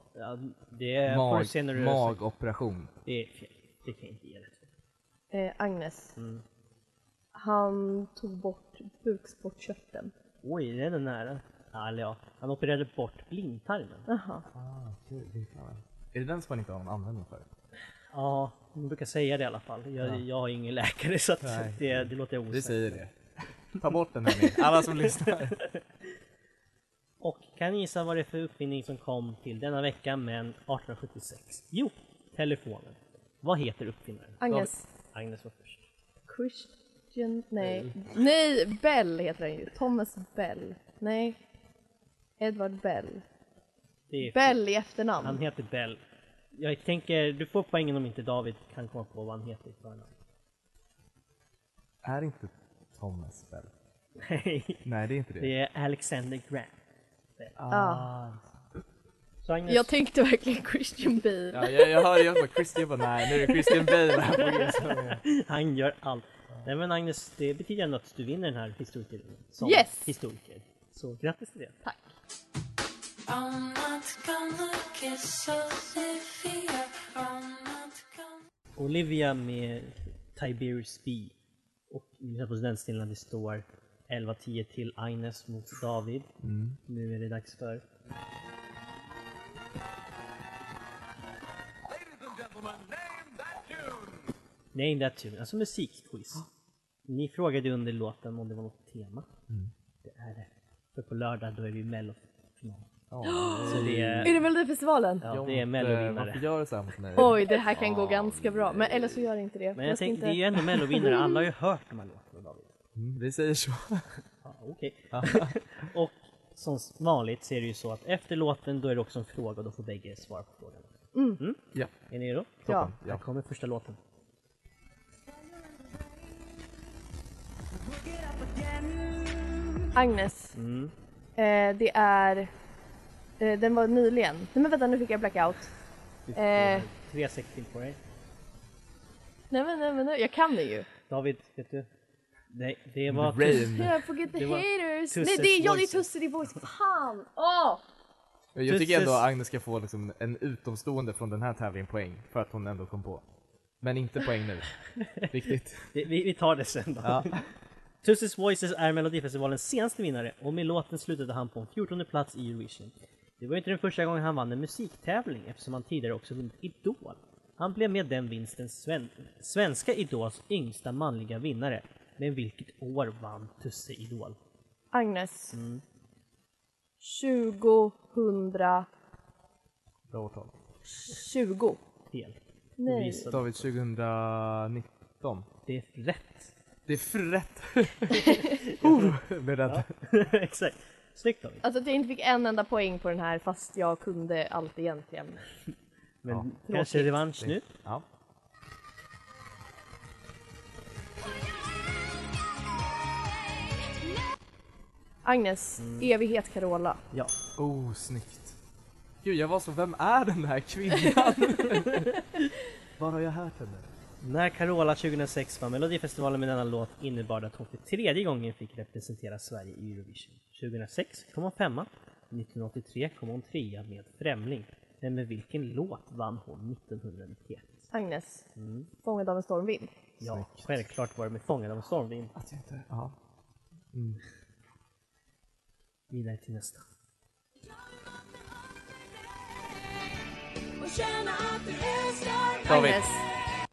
Ja, Eh, det får du se när Mag, du... magoperation. Det är fel. Det kan jag inte ge rätt för. Eh, Agnes. Han tog bort bukspottkörteln. Oj, det är den nära. Ja, Eller ja, han opererade bort blindtarmen. Jaha. Ah, kul, det är fan- Är det den som man inte har någon användning för? Ja, de brukar säga det i alla fall. Jag, jag är ingen läkare så att Nej. det, det låter Vi osäkert. säger det. Ta bort den här ni, alla som lyssnar. Och kan ni gissa vad det är för uppfinning som kom till denna vecka men 1876? Jo, telefonen. Vad heter uppfinnaren? Agnes. Agnes var först. Christian... Nej. Nej, Bell heter han ju. Thomas Bell. Nej. Edward Bell. Det är Bell i Han efternamn. heter Bell. Jag tänker, du får poängen om inte David kan komma på vad han heter i förnamn. är inte Thomas väl? Nej, Nej, det är inte det. det är Alexander Graham. Ja. Så Agnes, Jag tänkte verkligen Christian Bale. Ja, jag, jag hör ju bara Christian, jag bara nej nu är det Christian Bale här på gymnasiet. han gör allt. Nej men Agnes, det betyder ändå att du vinner den här historikertiden. Som Yes! historiker. Så grattis till det. Tack. I'm not gonna kiss Olivia. I'm not gonna. Olivia med Tiberius B. Och lyssnar på studentstilen det står 11-10 till Agnes mot David. Nu är det dags för... Name that tune, alltså musikquiz. Ni frågade under låten om det var något tema. Det är det. För på lördag då är det ju mellofinal. Så det Är är, det Melodifestivalen? ja, det är Varför mellovinnare. gör du så här mot mig? Oj, det här kan gå ganska bra. Men, eller så gör det inte det. Men jag ska tänkte, det är inte- ju ändå mellovinnare, alla har ju hört de här låtarna David. Mm, Vi säger så. Ja, Okej. och som vanligt så är det ju så att efter låten då är det också en fråga och då får bägge svara på frågan. Mm. Mm. Ja. Är ni redo? Ja. Här kommer första låten. Agnes. Mm. Eh, det är... Eh, den var nyligen. Nej men vänta, nu fick jag blackout. Du får Eh. Tre sekunder på dig. Nej men, nej men, nej. jag kan det ju. David, vet du? Nej, det var... Rain. Yeah, forget the Det var haters. Tusses Nej, det är jag, det är voice. Tusse, det är voice. Fan! Åh! Jag tycker This ändå is- att Agnes ska få liksom en utomstående från den här tävlingen poäng för att hon ändå kom på. Men inte poäng nu. Riktigt. Vi, vi vi tar det sen då. Tusses Voices är Melodifestivalens senaste vinnare och med låten slutade han på en 14 plats i Eurovision. Det var inte den första gången han vann en musiktävling eftersom han tidigare också vunnit Idol. Han blev med den vinsten sven- svenska Idols yngsta manliga vinnare. Men vilket år vann Tusse Idol? Agnes. 2020. Bra årtal. Fel. Nej. Visst. David 2019. Det är rätt. Det är för rätt. oh, blev rädd. Exakt. Snyggt David. Alltså att jag inte fick en enda poäng på den här fast jag kunde allt egentligen. Men kanske revansch nu? Ja. Agnes, evighet Carola. Ja. Oh, snyggt. Gud, jag var så, vem är den här kvinnan? Var har jag hört henne? När Carola 2006 vann Melodifestivalen med denna låt innebar det att hon för tredje gången fick representera Sverige i Eurovision. 2006 kom hon femma, 1983 kom hon trea med Främling. Men med vilken låt vann hon 1991? Agnes, fångad av en stormvind. Ja, självklart var det med Fångad av en stormvind. Att jag inte... Ja. Vidare till nästa. David. Agnes,